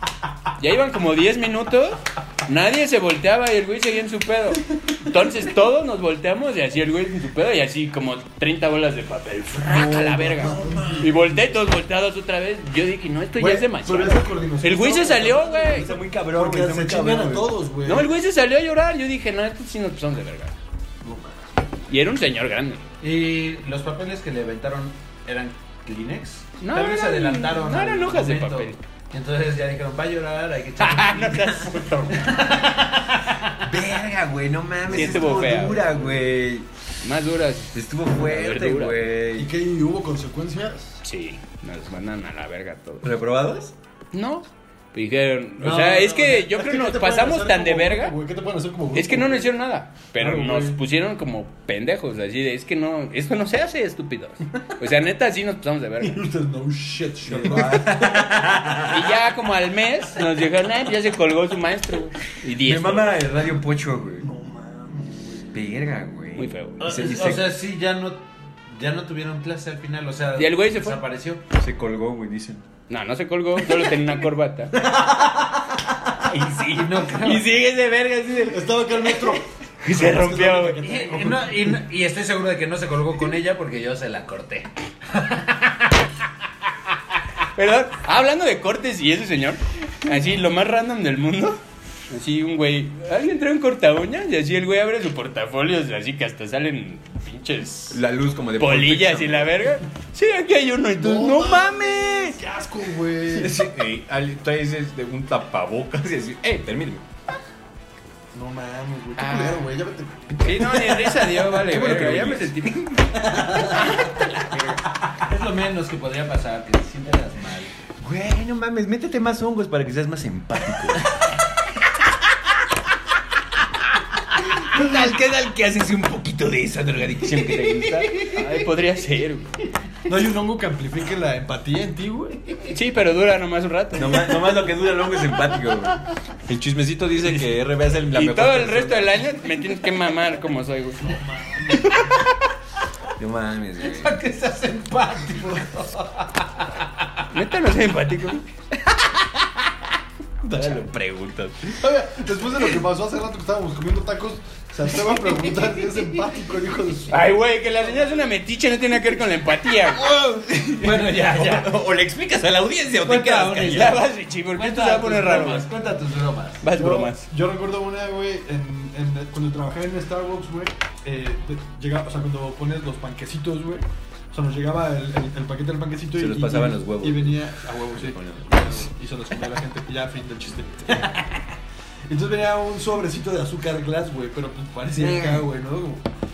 Ya iban como 10 minutos, nadie se volteaba y el güey seguía en su pedo. Entonces todos nos volteamos y así el güey en su pedo y así como 30 bolas de papel. ¡Frac! a la verga! Y volteé todos volteados otra vez. Yo dije, no, esto ya es demasiado. El güey se salió, güey. Está muy cabrón, Porque güey. Está se muy chingan a cabrón. güey. todos, güey. No, el güey se salió a llorar. Yo dije, no, esto sí nos pasaron de verga. Y era un señor grande. Y los papeles que le aventaron eran Kleenex. No, Tal vez se eran- adelantaron. no al eran hojas de momento. papel. Y entonces ya dijeron, va a llorar, hay que Ah, echar. no seas puto. Verga, güey, no mames. Sí, estuvo estuvo fea, dura, güey. Más duras. Estuvo Una fuerte, verdura. ¿Y güey. qué? ¿Y hubo consecuencias? Sí, nos mandan a la verga todos. ¿Reprobados? No. Dijeron, o No, sea, es no, que no. yo creo ¿qué que nos te pueden pasamos hacer tan de como- verga. güey? ¿Qué te pueden hacer como Es que no nos hicieron nada, pero Claro, nos güey. pusieron como pendejos, así de, es que no, esto no se hace, estúpidos. O sea, neta, sí nos pasamos de verga. Ustedes, no shit, shit. Y ya como al mes nos dijeron, ay, ya se colgó su maestro. güey". Y Mi 10. mamá de Radio Pocho, güey. No Ah, mames. Verga, güey. Muy feo. O Se, se- sea, sí, ya no, ya no tuvieron clase al final. O sea, Y el güey se fue. desapareció. se colgó, güey, dicen. No, no se colgó, solo tenía una corbata. Y sí, no creo. y sigue de verga, así de... Estaba acá el metro. Y se rompió, güey. Y, y no- y no- y estoy seguro de que no se colgó con ella porque yo se la corté. Perdón, ah, hablando de cortes y ese señor, así lo más random del mundo. Así un güey, alguien trae un corta uñas y así el güey abre su portafolio, así que hasta salen pinches La luz como de polillas y la verga. Sí, aquí hay uno y tú, no, mames. ¡Qué asco, güey! Ey, Ali, traes este, un tapabocas y así, "Eh, ey, permíteme. No mames, güey. Qué Ah. culero, güey. Ya vete. Sí, no, ni risa dio, vale, Qué bueno verga, que ya lo me dices. sentí. Es lo menos que podría pasar, que te sientas mal. Güey, no mames, métete más hongos para que seas más empático. ¿Qué tal, qué tal que haces un poquito de esa drogadicción que te gusta? Ay, podría ser, güey. ¿No hay un hongo que amplifique la empatía en ti, güey? Sí, pero dura nomás un rato. Nomás, nomás lo que dura luego es empático, güey. El chismecito dice que RB es el- la y mejor todo el persona. resto del año me tienes que mamar como soy, güey. No mames, güey. Para que seas empático. Neta, no soy empático. Todavía lo preguntas. Oiga, después de lo que pasó hace rato que estábamos comiendo tacos, se atreve a preguntar si es empático, el hijo de su... Ay, güey, que la señora es una metiche no tiene nada que ver con la empatía, güey. Bueno, ya, ya. O, o le explicas a la audiencia o te Cuenta quedas una callado. Ya vas, Richie, porque esto se va a poner raro. güey. bromas, Cuenta tus bromas. Vas, Yo- bromas. Yo, recuerdo una, güey, en, en- cuando trabajé en Starbucks, güey, eh, te- llegaba, o sea, cuando pones los panquecitos, güey, o sea, nos llegaba el, el- el paquete del panquecito Se y... los y- pasaban y- los huevos. Y venía... A huevos, sí. Bueno. Y se los comía la gente. Ya, fin del chiste. Entonces venía un sobrecito de azúcar glass, güey, pero pues parecía Eh. acá, güey, ¿no?